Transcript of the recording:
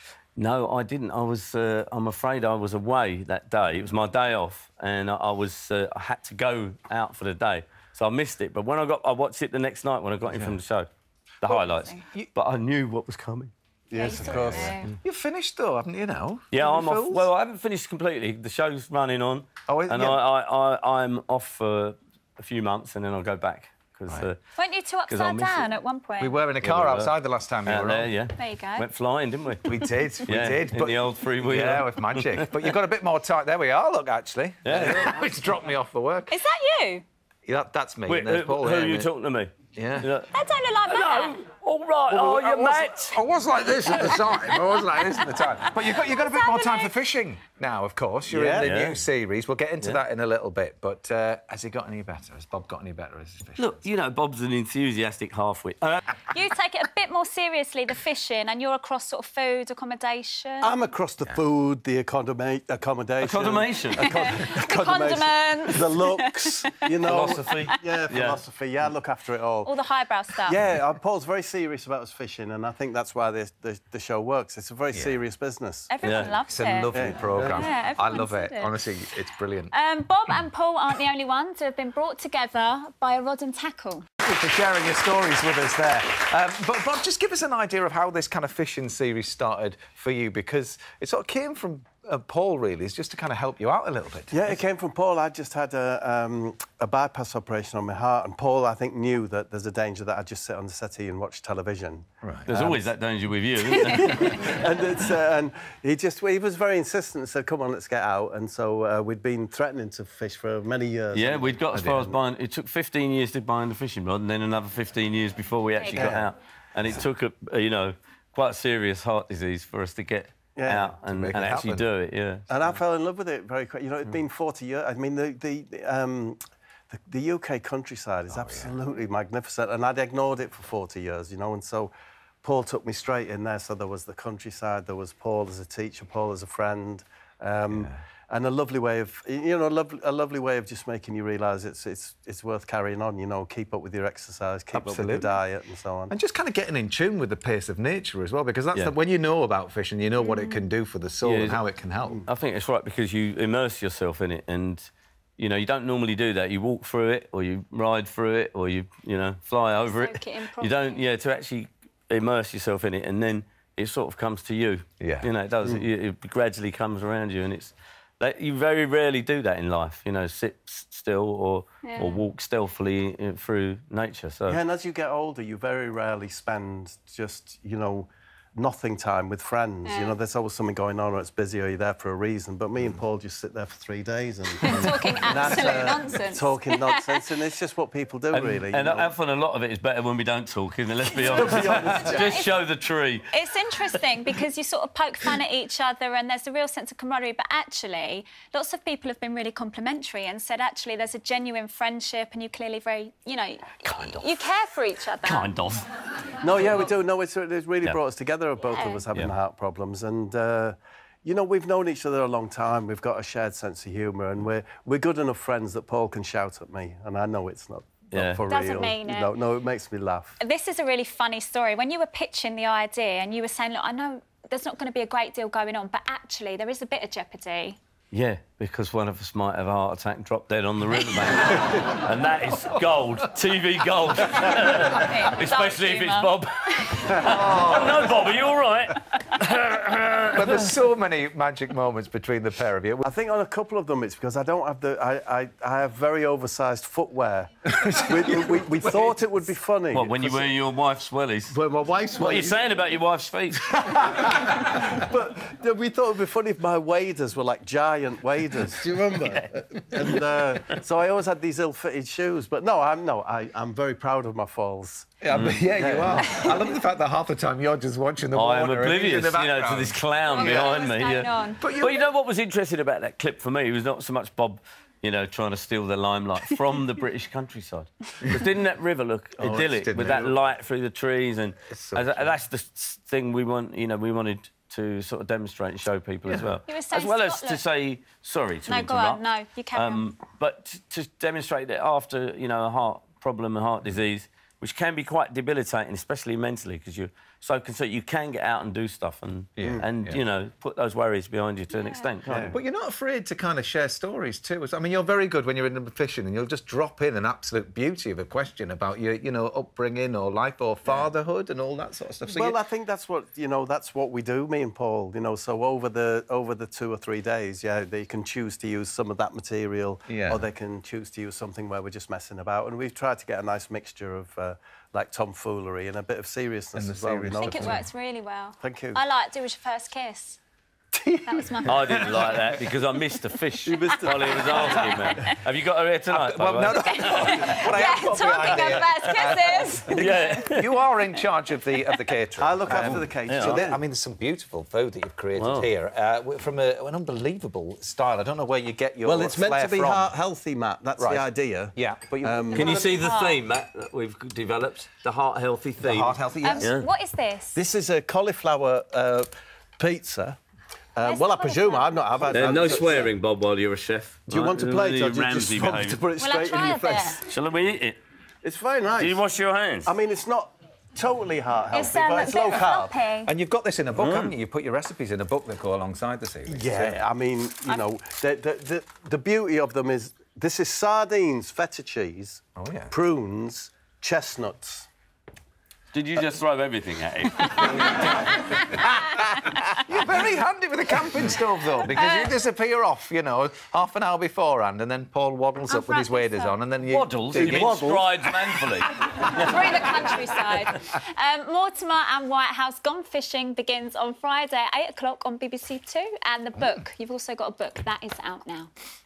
No, I didn't. I was. Uh, I'm afraid I was away that day. It was my day off, and I, I was. Uh, I had to go out for the day, so I missed it. But when I got, I watched it the next night when I got in from the show, the highlights. you- But I knew what was coming. Yes, you of course. it. You've finished, though, haven't you, now? Yeah, I'm off. Well, I haven't finished completely. The show's running on, Oh, is- and yeah. I, I, I, I'm off for a few months, and then I'll go back because uh, Weren't you two 'Cause I'll upside down at one point? we were in a Yeah, car we outside the last time you out were there, on. yeah. There you go. Went flying, didn't we? We did, we Yeah, did. in the old three-wheeler. Yeah, with magic. but you've got a bit more tight. There we are, look, actually. Yeah. it's dropped me off for work. Is that you? Yeah, that, that's me. Wait, who, Paul who are you mate. talking to me? Yeah. Yeah. That don't look like Matt. All right, Well, oh, you was- Matt. I was like this at the time. I was like this at the time. But you've got, you've got a bit more time for fishing now, of course. You're Yeah. in the Yeah. new series. We'll get into Yeah. that in a little bit. But uh, has he got any better? Has Bob got any better as his fishing? Look, you know, Bob's an enthusiastic half-wit. Uh, You take it a bit more seriously, the fishing, and you're across sort of food, accommodation. I'm across the food, the accommodation, accommodation, Accommodation? Accom- condiments. the looks, you know, Philosophy. Yeah, philosophy. Yeah, I look after it all. All the highbrow stuff. Yeah, uh, Paul's very serious about us fishing, and I think that's why this, the, the show works. It's a very serious business. Everyone Yeah. loves it. It's a it. lovely programme. Yeah, I love it. it. Honestly, it's brilliant. Um, Bob and Paul aren't the only ones who have been brought together by a rod and tackle. Thank you for sharing your stories with us there. Um, but Bob, just give us an idea of how this kind of fishing series started for you, because it sort of came from uh, Paul, really, is just to kind of help you out a little bit. Yeah, it came from Paul. I just had a, um, a bypass operation on my heart, and Paul, I think, knew that there's a danger that I'd just sit on the settee and watch television. Right. There's always that danger with you, isn't and it's, uh, and he just he was very insistent and said, "Come on, let's get out." And so uh, we'd been threatening to fish for many years. yeah, we'd got as far as buying... It took 15 years to buy the fishing rod and then another 15 years before we actually you got out. And it took, a, a, you know, quite a serious heart disease for us to get Yeah, and, and actually happen. do it, yeah. And I fell in love with it very quick. You know, it'd been 40 years. I mean, the the um, the, the UK countryside is absolutely magnificent, and I'd ignored it for 40 years. You know, and so Paul took me straight in there. So there was the countryside, there was Paul as a teacher, Paul as a friend. Um, And a lovely way of, you know, a, lovely, a lovely way of just making you realise it's, it's, it's worth carrying on, you know, keep up with your exercise, keep up with Absolutely. your diet and so on. And just kind of getting in tune with the pace of nature as well, because that's Yeah. the, when you know about fishing, you know what it can mm. do for the soul Yeah, and how it can help. Mm. I think it's right because you immerse yourself in it and you know, you don't normally do that. You walk through it or you ride through it or you, you know, fly over it. it you don't yeah, to actually immerse yourself in it and then it sort of comes to you. Yeah. You know, it does. Mm. It, it gradually comes around you and it's like, you very rarely do that in life, you know, sit still or Yeah. or walk stealthily uh, through nature. So Yeah, and as you get older, you very rarely spend just, you know, nothing time with friends. You know, there's always something going on or it's busy or you're there for a reason. But me and Paul just sit there for three days and... Talking That's, absolute uh, nonsense. Talking nonsense, and it's just what people do, and, really. and know. I a lot of it is better when we don't talk, isn't it? Let's be honest. be honest, Just show the tree. It's interesting because you sort of poke fun at each other and there's a real sense of camaraderie, but actually, lots of people have been really complimentary and said actually there's a genuine friendship and you clearly very, you know, Kind of. you care for each other. Kind of. No, yeah, we do. No, it's, it's really Yeah. brought us together, both of Yeah. us having Yeah. heart problems. And, uh, you know, we've known each other a long time. We've got a shared sense of humour, and we're, we're good enough friends that Paul can shout at me. And I know it's not, not Yeah. for Doesn't real. mean it. know, no, it makes me laugh. This is a really funny story. When you were pitching the idea and you were saying, look, I know there's not going to be a great deal going on, but actually there is a bit of jeopardy. Yeah, because one of us might have a heart attack and drop dead on the riverbank. and that is gold, TV gold. Especially if it's Bob. oh, no, Bob, are you all right? but there's so many magic moments between the pair of you. I think on a couple of them it's because I don't have the. I, I, I have very oversized footwear. we, we, we thought it would be funny. What, when you wear your wife's wellies? When my wife's What are you saying about your wife's feet? But we thought it'd be funny if my waders were like giant waders. Do you remember? and uh, so I always had these ill-fitted shoes. But no, I'm no. I, I'm very proud of my falls. Yeah, but yeah, you mm. are. I love the fact that half the time you're just watching the I am water and he's in oblivious, the you know, to this clown yeah. behind me. yeah. But But you- you, know what was interesting about that clip for me was not so much Bob, you know, trying to steal the limelight from the British countryside. 'Cause didn't that river look Oh, idyllic with it? that light through the trees and, so and that's the thing we want. You know, we wanted to sort of demonstrate and show people as well, You were as saying well as to say sorry to No, go interrupt. on. No, you carry um, on. But t- to demonstrate that after you know a heart problem and heart disease, which can be quite debilitating, especially mentally, because you're so concerned, you can get out and do stuff and Yeah, and yeah. you know put those worries behind you to an extent. Can't you? But you're not afraid to kind of share stories too. I mean, you're very good when you're in the fishing, and you'll just drop in an absolute beauty of a question about your, you know, upbringing or life or fatherhood and all that sort of stuff. So well, you- I think that's what you know. That's what we do, me and Paul. You know, so over the over the two or three days, yeah, they can choose to use some of that material, Yeah. or they can choose to use something where we're just messing about. And we've tried to get a nice mixture of uh, Uh, like tomfoolery and a bit of seriousness And as well. you I think it works really well. Thank you. I liked it was your first kiss. That was my. I didn't like that because I missed the fish. You missed Ollie was asking me. Have you got her here tonight? by well, the no, way? no, what I Yeah, have got behind talking here- of first kisses. Yeah. you are in charge of the of the catering. I look after the catering. So there, I mean, there's some beautiful food that you've created Wow. here uh, from a, an unbelievable style. I don't know where you get your well, it's meant to be from. heart healthy, Matt. That's Right. the idea. Yeah, but you, Um, Can you see the theme Matt, that we've developed? The heart healthy theme. the heart healthy. Um, Yes. Yeah. What is this? This is a cauliflower uh, pizza. Uh, well, I presume? I've not. I've had, Uh, I've no swearing, Bob, while you're a chef. Do you want to play it, or do you just want to put it straight in your a face? Shall we eat it? It's very nice. Do you wash your hands? I mean, it's not totally heart healthy, It's um, but it's low carb. floppy. And you've got this in a book, haven't you? You put your recipes in a book that go alongside the series. Yeah, I mean, you know, the, the, the, the beauty of them is this is sardines, feta cheese, Oh, yeah. prunes, chestnuts. Did you just throw everything at it? You're very handy with a camping stove, though, because you disappear off, you know, half an hour beforehand, and then Paul waddles I'll up with his waders that. on, and then you... Waddles? you You mean get- strides manfully? through the countryside. Um, Mortimer and Whitehouse Gone Fishing begins on Friday at 8 o'clock on BBC Two. And the book, you've also got a book, that is out now.